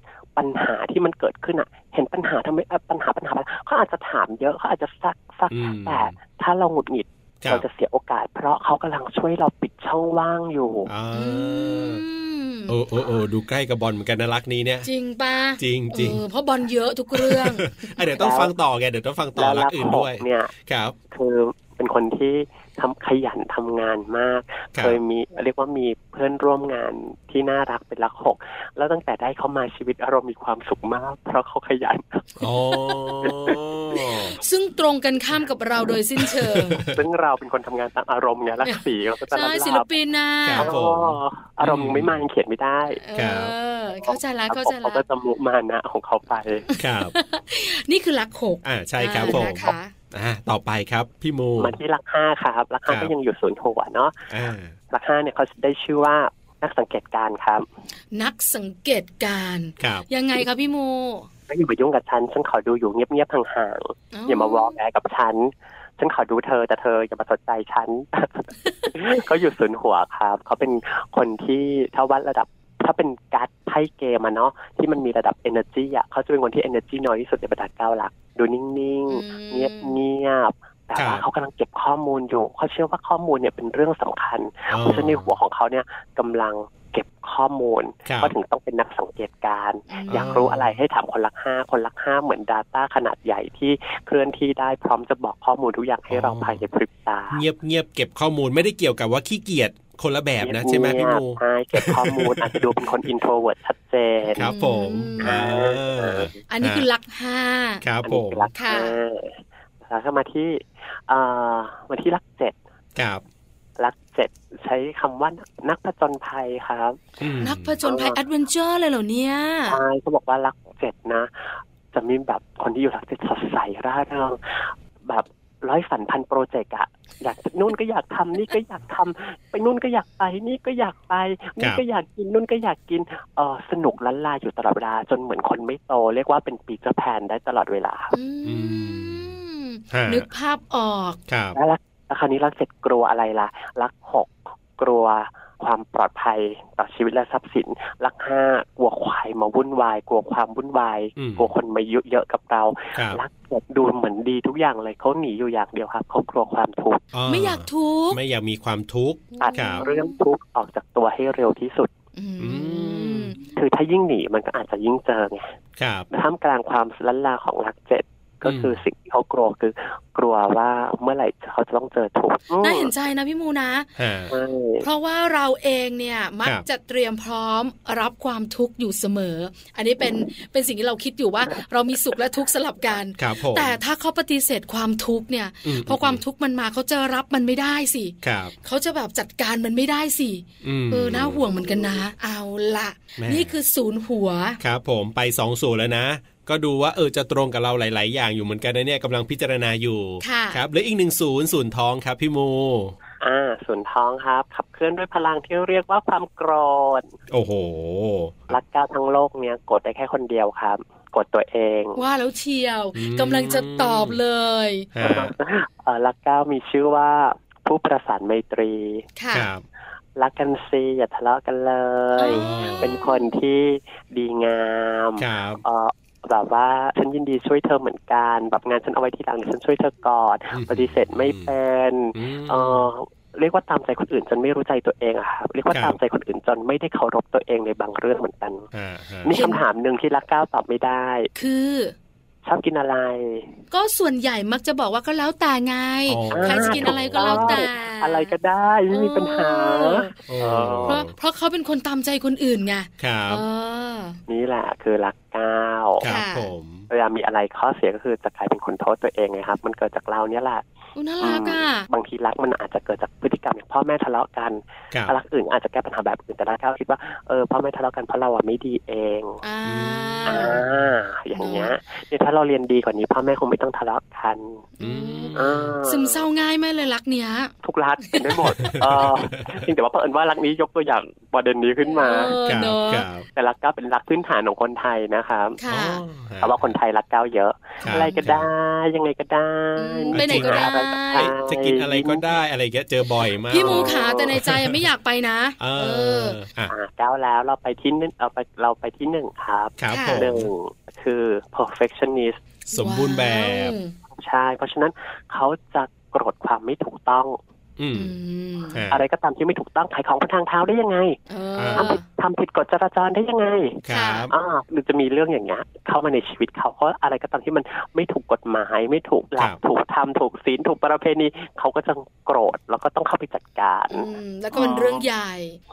ปัญหาที่มันเกิดขึ้นอ่ะ เห็นปัญหาทำไมเอ่อปัญหาปัญหาปัญหาเขาอาจจะถามเยอะเขาอาจจะซักซัก อืม แต่ถ้าเราหงุดหงิด ครั เรา บ จะเสียโอกาส เพราะเขากำลังช่วยเราปิดช่องว่างอยู่ อ่า อืม โอ้โอ้โอ้ดูใกล้กับบอลเหมือนกันนะรักนี้เนี่ย จริงปะ จริงจริง เออเพราะบอลเยอะทุกเรื่อง อ่ะเดี๋ยวต้องฟังต่อไงเดี๋ยวต้องฟังต่อ แล้ว รัก รัก อื่น ห ด้ ก วย เนี่ย ครับ คือเป็นคนที่ทำขยันทำงานมาก ครับ เคยมีเรียกว่ามีเพื่อนร่วมงานที่น่ารักเป็นรักหก แล้วตั้งแต่ได้เขามาชีวิตเรามีความสุขมาก เพราะเขาข ยัน อ๋อ ซึ่งตรงกันข้ามกับเราโดยสิ้นเชิง ซึ่งเราเป็นคนทำงานตามอารมณ์ไงรักสีเราก็จะ ใช่ รับ ศิลปินนะ ค รั บ ผม อ๋ออารมณ์ยังไม่มายังเขียนไม่ได้ เอ ครับ อ เข้าใจละเข้าใจ เขา ละ ก็จะมุมานะของเขาไป ครับ นี่คือรักหก อ่าใช่ครับ อ่า ผม นะคะ อ่าต่อไปครับพี่มู มาที่รักห้าครับรักคห้ารับ ก็ยังอยู่ศูนย์หัวเนาะ อ่า รักห้าเนี่ยเขาได้ชื่อว่านักสังเกตการณ์ครับ นักสังเกตการณ์ ครับ ยังไงคะพี่โม ไม่อยู่ามายุ่งกับฉัน ฉันขอดูอยู่เงียบๆห่างๆ อย่ามาวอลแวร์กับฉัน ฉันขอดูเธอแต่เธออย่ามาสนใจฉัน เขาอยู่ศูนย์หัวครับ เขาเป็นคนที่ถ้าวัดระดับ ถ้าเป็นการ์ดไพ่เกมอะเนาะที่มันมีระดับ energy อะเขาจะเป็นคนที่ energy น้อยที่สุดในบรรดาเก้าหลัก ดูนิ่ง อืม ๆ เงียบๆแต่ ครั ว่า บ เขากำลังเก็บข้อมูลอยู่เขาเชื่อว่าข้อมูลเนี่ยเป็นเรื่องสำคัญ อ๋อ เพราะฉะนั้นในหัวของเขาเนี่ยกำลังเก็บข้อมูล ครับ เขาถึงต้องเป็นนักสังเกตการณ์ ม อยากรู้อะไรให้ถามคนรักห้าคนรักห้าเหมือน Data ขนาดใหญ่ที่เคลื่อนที่ได้พร้อมจะบอกข้อมูลทุกอย่างให้เรา อ๋อ ภายในพริบตา เงียบเงียบเก็บข้อมูลไม่ได้เกี่ยวกับว่าขี้เกียจคนละแบบนะใช่ไหมพี่มู เงียบๆใช่เก็บข้อมูล อาจจะดูเป็นคน introvert ชัดเจน ครับผมอ่า อันนี้คือรักห้า ครับ อัน ผ นี้ ม คือรักห้า ค่ะ แล้วก็มาที่เอ่อมาที่รักเจ็ด ครับ รักเจ็ดใช้คำว่านักผจญภัยครับ อืม นักผจญภัยแอดเวนเจอร์เลยเหรอเนี่ย ใช่เขาบอกว่ารักเจ็ดนะ จะมีแบบคนที่อยู่รักเจ็ดสดใสร่าเริงแบบร้อยฝันพันโปรเจกต์อะอยากนู่นก็อยากทำนี่ก็อยากทำไปนู่นก็อยากไป นี่ก็อยากไปนี่ก็อยากกินนู่นก็อยากกินเออสนุกลันลาอยู่ตลอดเวลา จนเหมือนคนไม่โต เรียกว่าเป็นปีเจอร์แพนได้ตลอดเวลา อืม ฮะ นึกภาพออก ครับ แล้วรักแล้วคราวนี้รักเจ็ดกลัวอะไรล่ะ รักหกกลัวความปลอดภัยต่อชีวิตและทรัพย์สิน รักห้ากลัวควายมาวุ่นวาย กลัวความวุ่นวาย อืม กลัวคนมาเยอะๆกับเรา ครับ รักเจ็ดดูเหมือนดีทุกอย่างเลยเขาหนีอยู่อย่างเดียวครับเขากลัวความทุกข์ ไม่อยากทุกข์ ไม่อยากมีความทุกข์ ตัด ครับ เรื่องทุกข์ออกจากตัวให้เร็วที่สุด อืม อืม คือถ้ายิ่งหนีมันก็อาจจะยิ่งเจอไง ครับ ท่ามกลางความลันลาของรักเจ็ดก็คือสิ่งที่เขากลัวคือกลัวว่าเมื่อไหร่เขาจะต้องเจอทุกข์ น่าเห็นใจนะพี่มูนะ ฮะ ใช่ เพราะว่าเราเองเนี่ยมัก ครับ จะเตรียมพร้อมรับความทุกข์อยู่เสมอ อันนี้เป็นเป็นสิ่งที่เราคิดอยู่ว่า เรามีสุขและทุกข์สลับกัน ครับผม แต่ถ้าเขาปฏิเสธความทุกข์เนี่ย ม พอความทุกข์มันมาเขาจะรับมันไม่ได้สิ ครับ เขาจะแบบจัดการมันไม่ได้สิ ม เออน่าห่วงเหมือนกันนะ เอาละ แม่ นี่คือศูนย์หัว ครับผมไปสองสูตรแล้วนะ ก็ดูว่าเออจะตรงกับเราหลาย ๆ อย่างอยู่เหมือนกันนะเนี่ยกำลังพิจารณาอยู่ ค่ะ ครับเหลืออีกหนึ่งศูนย์ศูนย์ทองครับพี่มู อ่าส่วนท้องครับขับเคลื่อนด้วยพลังที่เรียกว่าความโกรธ โอ้โห รักเก้าทั้งโลกเนี้ยโกรธได้แค่คนเดียวครับโกรธตัวเอง ว่าแล้วเชียว อืม กำลังจะตอบเลย ฮะ เอ่อรักเก้ามีชื่อว่าผู้ประสานไมตรี ค่ะ ครับ รักกันซีอย่าทะเลาะกันเลย อ๋อ เป็นคนที่ดีงาม ครับ เอ่อแบบว่าฉันยินดีช่วยเธอเหมือนกัน แบบงานฉันเอาไว้ที่หลังเดี๋ยวฉันช่วยเธอก่อน อืม ปฏิเสธไม่เป็น อืม เอ่อ เรียกว่าตามใจคนอื่นจนไม่รู้ใจตัวเองอะครับเรียกว่า ครับ ตามใจคนอื่นจนไม่ได้เคารพตัวเองในบางเรื่องเหมือนกัน อ่าฮะ มีคำถามหนึ่งที่รักก้าวตอบไม่ได้ คือ ชอบกินอะไร ก็ส่วนใหญ่มักจะบอกว่าก็แล้วแต่ไง อ๋อ ใครจะกินอะไรก็แล้วแต่ อะไรก็ได้ไม่มีปัญหา เออเพโอ้ราะเพราะเขาเป็นคนตามใจคนอื่นไง ครับ เออ นี่แหละคือหลักเก้า ครับ ค่ะ ผม เวลามีอะไรข้อเสียก็คือจะกลายเป็นคนโทษตัวเองไงครับ มันเกิดจากเราเนี่ยแหละ อุยน่ารักอ่ะ บางทีรักมันอาจจะเกิดจากพฤติกรรมอย่างพ่อแม่ทะเลาะกัน ครับ รักอื่นอาจจะแก้ปัญหาแบบอื่นแต่รักเก้าคิดว่าเออพ่อแม่ทะเลาะกันเพราะเราอะไม่ดีเอง อ่า อ่ าอย่างเงี้ยเนี่ยถ้าเราเรียนดีกว่านี้ พ่อแม่คงไม่ต้องทะเลาะกัน อืม อ่ ซึมเศร้าง่ายไหมเลยรักเนี้ย ทุกรักเป็นได้หมดเอ อจริงแต่ว่าเผอิญว่ารักนี้ยกตัวอย่างประเด็นนี้ขึ้นมา เออ ครับ เนอะ ครับ แต่รักเก้าเป็นรักพื้นฐานของคนไทยนะครับ ค่ะ เพราะว่าคนไทยรักเก้าเยอะ ครับ อะไรก็ได้ ค ยังไงก็ได้ อืมไปไหนก็ได้ อะร รับ ได้ จะกินอะไรก็ได้อะไรเงี้ยเจอบ่อยมาก พี่หมูขาแต่ในใจอะไม่อยากไปนะ เอ เอ อ อ อ่ะ อ่ะก้าวแล้วเราไปที่หนึ่งเราไปเราไปที่หนึ่งครับ ครับ ค่ะ ผม หนึ่งคือ perfectionist สมบูรณ์แบบ ว้าว ใช่เพราะฉะนั้นเขาจะโกรธความไม่ถูกต้อง อืม อืม อ่า อะไรก็ตามที่ไม่ถูกต้องขายของบนทางเท้าได้ยังไง เอ อ่า อ ทำผิดทำผิดกฎจราจรได้ยังไง ครับ อ่าหรือจะมีเรื่องอย่างเงี้ยเข้ามาในชีวิตเขาเพราะอะไรก็ตามที่มันไม่ถูกกฎหมาย ไม่ถูกหลัก ครับ ถูกธรรมถูกศีลถูกประเพณีเขาก็จะโกรธแล้วก็ต้องเข้าไปจัดการ อืมแล้วก็เป็นเรื่องใหญ่